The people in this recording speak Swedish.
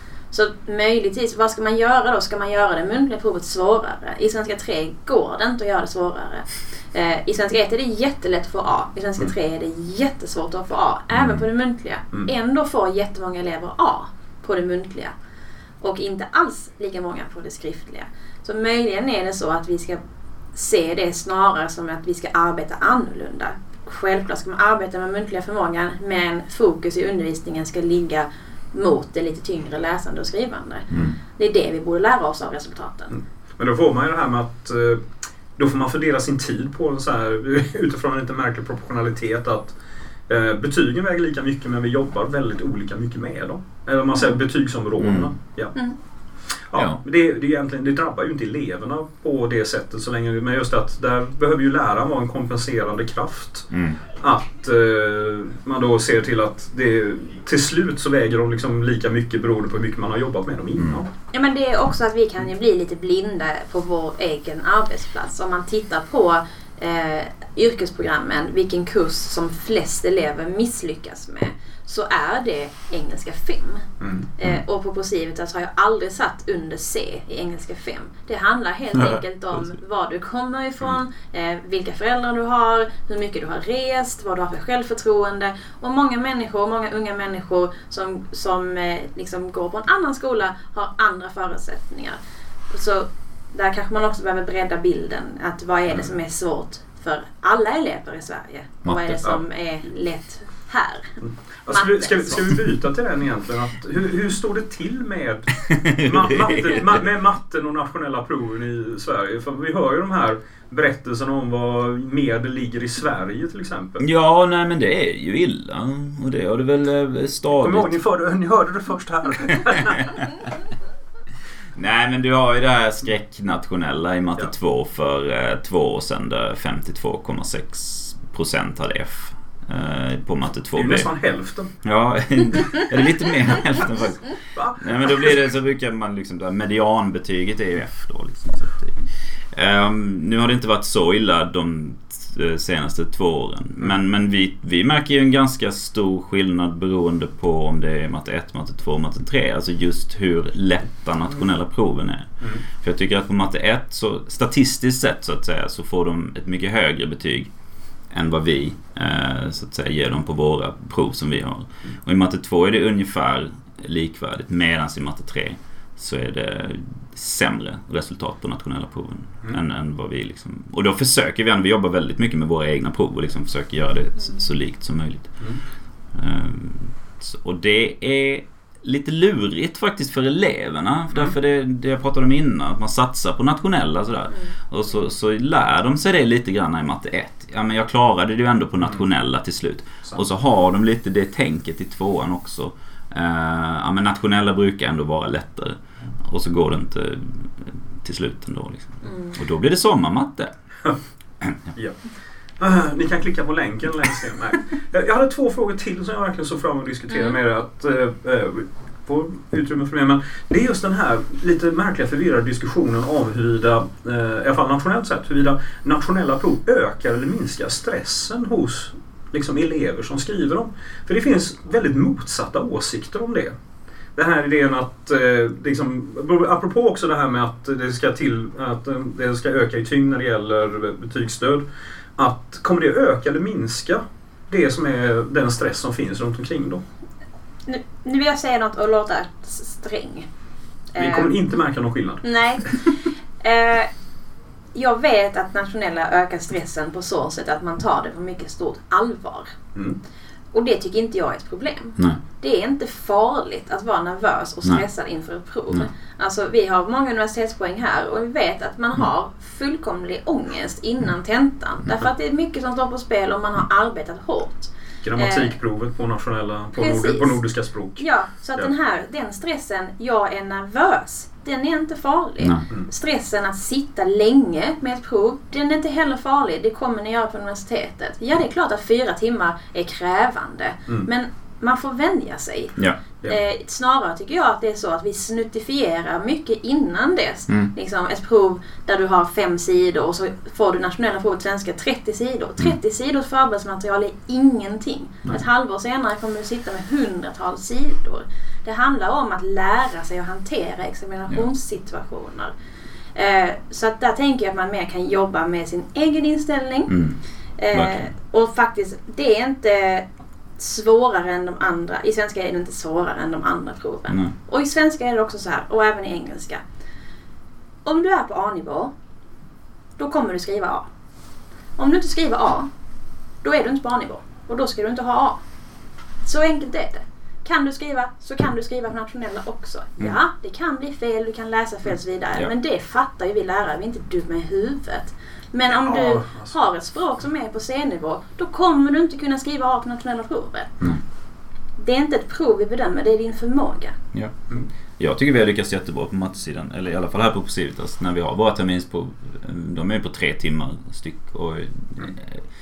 Så möjligtvis, vad ska man göra då? Ska man göra det muntliga provet svårare? I svenska 3 går det inte att göra det svårare. Eh, I svenska 1 är det jättelätt att få A. I svenska Mm. 3 är det jättesvårt att få A. Även på det muntliga. Mm. Ändå får jättemånga elever A på det muntliga. Och inte alls lika många på det skriftliga. Så möjligen är det så att vi ska se det snarare som att vi ska arbeta annorlunda. Självklart ska man arbeta med muntliga förmågan men fokus i undervisningen ska ligga mot det lite tyngre läsande och skrivande. Mm. Det är det vi borde lära oss av resultaten. Men då får man ju det här med att eh, då får man fördela sin tid på så här utifrån en lite märklig proportionalitet att betygen väger lika mycket men vi jobbar väldigt olika mycket med dem. Eller man säger betygsområdena. Mm. Ja. Mm. Ja, Ja. Det, det, är egentligen, det drabbar ju inte eleverna på det sättet så länge, men just att där behöver ju läraren vara en kompenserande kraft. Mm. Att eh, man då ser till att det, till slut så väger de liksom lika mycket beroende på hur mycket man har jobbat med dem innan. Mm. Ja, men det är också att vi kan ju bli lite blinda på vår egen arbetsplats. Om man tittar på eh, yrkesprogrammen, vilken kurs som flest elever misslyckas med. så är det engelska 5. Mm. Eh, och på Procivitas har jag aldrig satt under C i engelska 5. Det handlar helt Ja, enkelt om precis. var du kommer ifrån, eh, vilka föräldrar du har, hur mycket du har rest, vad du har för självförtroende. Och många människor, många unga människor som, som eh, liksom går på en annan skola har andra förutsättningar. Så där kanske man också behöver bredda bilden. Att vad är det som är svårt för alla elever i Sverige? Och vad är det Matte, som är lätt här? Alltså, Matte. ska, vi, ska vi byta till den egentligen? Att, hur, hur står det till med, ma, matte, ma, med matten och nationella proven i Sverige? För vi hör ju de här berättelserna om vad medel ligger i Sverige till exempel. Ja, nej men det är ju illa. Och det har det väl eh, Kom ihåg, stadigt. ni, förde, ni hörde det först här. Nej men du har ju det här skräcknationella i matte Ja. 2 för eh, två år sedan där 52,6% hade F. Eh, på matte Det är ju 2B. nästan hälften. Ja, är det lite mer än hälften faktiskt. Va? Nej men då blir det så brukar man liksom, där medianbetyget är ju F då liksom. Så att, Ehm, nu har det inte varit så illa de eh, senaste två åren. Men, men vi, vi märker ju en ganska stor skillnad beroende på om det är matte 1, matte 2, matte 3. Alltså just hur lätta nationella proven är. Mm. För jag tycker att på matte 1, så, statistiskt sett så att säga, så får de ett mycket högre betyg än vad vi eh, så att säga ger dem på våra prov som vi har. Och i matte 2 är det ungefär likvärdigt medan i matte 3 så är det sämre resultat på nationella proven Mm. än, än vad vi liksom... Och då försöker vi ändå, vi jobbar väldigt mycket med våra egna prov och liksom försöker göra det så, så likt som möjligt. Mm. Ehm, så, och det är lite lurigt faktiskt för eleverna. För Därför det, det jag pratade om innan, att man satsar på nationella sådär. Och så, så lär de sig det lite grann i matte 1. Ja men jag klarade det ju ändå på nationella till slut. Sant. Och så har de lite det tänket i tvåan också. Eh, ja men nationella brukar ändå vara lättare. Och så går det inte till slut ändå. Liksom. Mm. Och då blir det sommarmatte. Ja. Ah, Ni kan klicka på länken längst ner. Nej. Jag jag hade två frågor till som jag verkligen såg fram emot att diskutera Mm. med er. Att, eh, eh, få utrymme för det. Men det är just den här lite märkliga förvirrade diskussionen om huruvida, eh, i alla fall nationellt sett, huruvida nationella prov ökar eller minskar stressen hos liksom, elever som skriver dem. För det finns väldigt motsatta åsikter om det. Den här idén att, eh, liksom, apropå också det här med att det ska, till, att det ska öka i tyngd när det gäller betygsstöd. Att kommer det öka eller minska det som är den stress som finns runt omkring då? Nu, nu vill jag säga något och låta sträng. Vi Eh, kommer inte märka någon skillnad. Nej. Eh, jag vet att nationella ökar stressen på så sätt att man tar det på mycket stort allvar. Mm. Och det tycker inte jag är ett problem. Nej. Det är inte farligt att vara nervös och Nej. stressad inför ett prov. Nej. Alltså vi har många universitetspoäng här och vi vet att man Mm. har fullkomlig ångest innan tentan. Därför att det är mycket som står på spel och man har arbetat hårt. Grammatikprovet på nationella, på, nord, på nordiska språk. Ja, så att Ja. den här, den stressen, jag är nervös, den är inte farlig. Nej. Stressen att sitta länge med ett prov, den är inte heller farlig. Det kommer ni göra på universitetet. Ja, det är klart att fyra timmar är krävande. Mm. Men man får vänja sig. Ja. Ja. Eh, snarare tycker jag att det är så att vi snuttifierar mycket innan dess. Mm. Liksom ett prov där du har fem sidor och så får du nationella provet svenska 30 sidor. 30 sidors förberedelsematerial är ingenting. Nej. Ett halvår senare kommer du sitta med hundratals sidor. Det handlar om att lära sig att hantera examinationssituationer. Eh, så att där tänker jag att man mer kan jobba med sin egen inställning. Mm. Eh, och faktiskt, det är inte svårare än de andra. I svenska är det inte svårare än de andra proven. Nej. Och i svenska är det också så här, och även i engelska. Om du är på A-nivå, då kommer du skriva A. Om du inte skriver A, då är du inte på A-nivå. Och då ska du inte ha A. Så enkelt är det. Kan du skriva så kan du skriva på nationella också. Mm. Ja, det kan bli fel, du kan läsa fel och så vidare. Ja. Men det fattar ju vi lärare, vi är inte dumma i huvudet. Men om Ja, du alltså. har ett språk som är på C-nivå, då kommer du inte kunna skriva A på nationella provet. Nej. Det är inte ett prov vi bedömer, det är din förmåga. Ja. Mm. Jag tycker vi har lyckats jättebra på mattesidan. Eller i alla fall här på Civitas. När vi har våra terminsprov. De är på tre timmar styck. Och, eh,